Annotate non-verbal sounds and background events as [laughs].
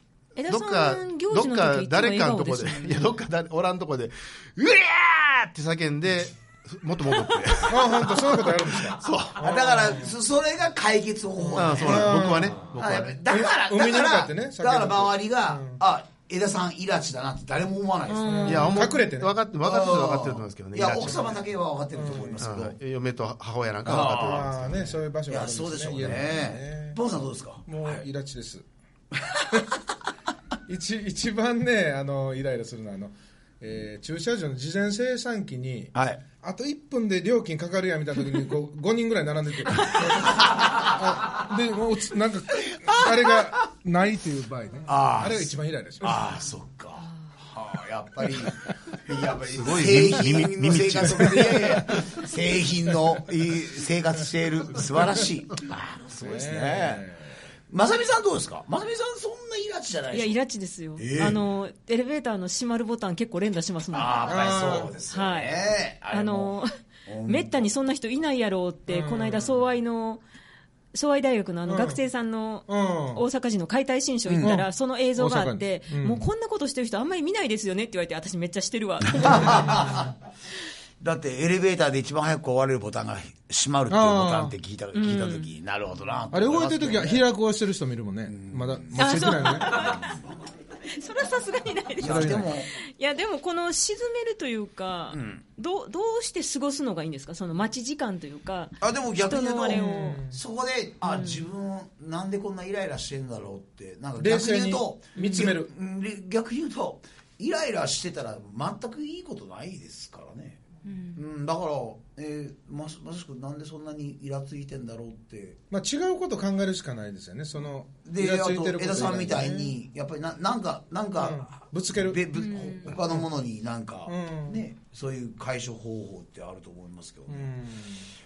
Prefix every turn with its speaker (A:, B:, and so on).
A: 江
B: ど
A: 田
B: っか
A: さん、行
B: ど
A: 事
B: っ
A: の
B: か
A: 時いつも
B: 誰
A: 笑
B: かのと
A: 顔で
B: こ
A: す
B: で
A: よ、ね
B: いや、どっかだおらんとこで、うりゃーって叫んで、もっとも [laughs] っとって。
C: あ、本当そういうことやるんで
B: [laughs]
C: すか。
B: そう。
D: あだからそそれが解決方法
B: ああ、そうなの僕はね、僕は
D: はい
B: ね。
D: だから、
C: 海
D: だ
C: に向か
D: か
C: って
D: ら、
C: ね
D: だ
C: 叫ぶ
D: から周りが、あ、江田さんイラチだなって誰も思わないですね。
B: いや、思う
C: 隠れてね
B: 分かって、分かってる人は分かってると思うんですけどね。
D: いや、
B: ラチ
D: 奥様だけは分かってると思いますけど。
B: うん嫁と母親なんかは分かってると思うんですけど。
C: ああ、ね、そういう場所
D: い
C: があ
D: や、
C: るんです
D: そうでしょう
C: 家の
D: ね。ポンさんどうですか
C: もうイラチです。 [laughs] 一一番ねあのイライラするのはあの、えー駐車場の事前生産機に、
D: はい。
C: あと1分で料金かかるやんみたいな時にこ
D: [laughs]
C: う5人ぐらい並んでてあでもうつなんかあれがないという場合ね
D: あ
C: あ
D: ー
C: れが一番イライラします
D: ああ、そっか。はあ、やっ [laughs] ぱり。やっぱり
B: ごい
D: 製
B: 耳
D: 品
B: 耳
D: の生活をいやいやいや [laughs] 製品のいい生活している素晴らしいああそうですねまさみさんどうですかまさみさんそんなイラチじゃない
A: い
D: で
A: や、
D: しょ
A: イラチですよ、
D: ええ
A: あの、エレベーターの閉まるボタン、結構連打しますもん。
D: ああやっぱりそうですよね
A: あ
D: れも
A: のめったにそんな人いないやろうって、この間、総愛の。総愛大学のあの学生さんの
C: うん
A: 大阪人の解体新書行った
C: う
A: ら、
C: ん
A: その映像があって
C: 大阪、に
A: もうこんなことしてる人、あんまり見ないですよねって言われて、私、めっちゃしてるわって思って
D: だってエレベーターで一番早く壊れるボタンが閉まるっていうボタンって聞いた聞いた時なるほどな
C: あれ動いてる時
D: は
C: は開くをしてる人もいるもんねまだ持ちてないのね
A: それはさすがにないでしょ
D: いやでも
A: いやでもこの沈めるというか、どうどうして過ごすのがいいんですかその待ち時間というか
D: あでも逆に言う
A: 人のあれを
D: とそこであ自分なんでこんなイライラしてんだろうってなんか
C: 冷
D: 逆に
C: 静
D: 言う
C: に
D: と
C: 見つめる
D: うんで逆に言うとイライラしてたら全くいいことないですからねうんだからえーまさまさしくなんでそんなにイラついてんだろうって
C: まあ違うこと考えるしかないですよねそのイ
D: で、
C: ラ
D: あ
C: つ
D: と
C: いてること
D: 江田さんみたい
C: 以外ね
D: に、やっぱりななんか、なんか、
C: うんぶつける
D: べぶ他のものになんか、
C: うん
D: ね、そういう解消方法ってあると思いますけど
C: う
D: ね。
C: ん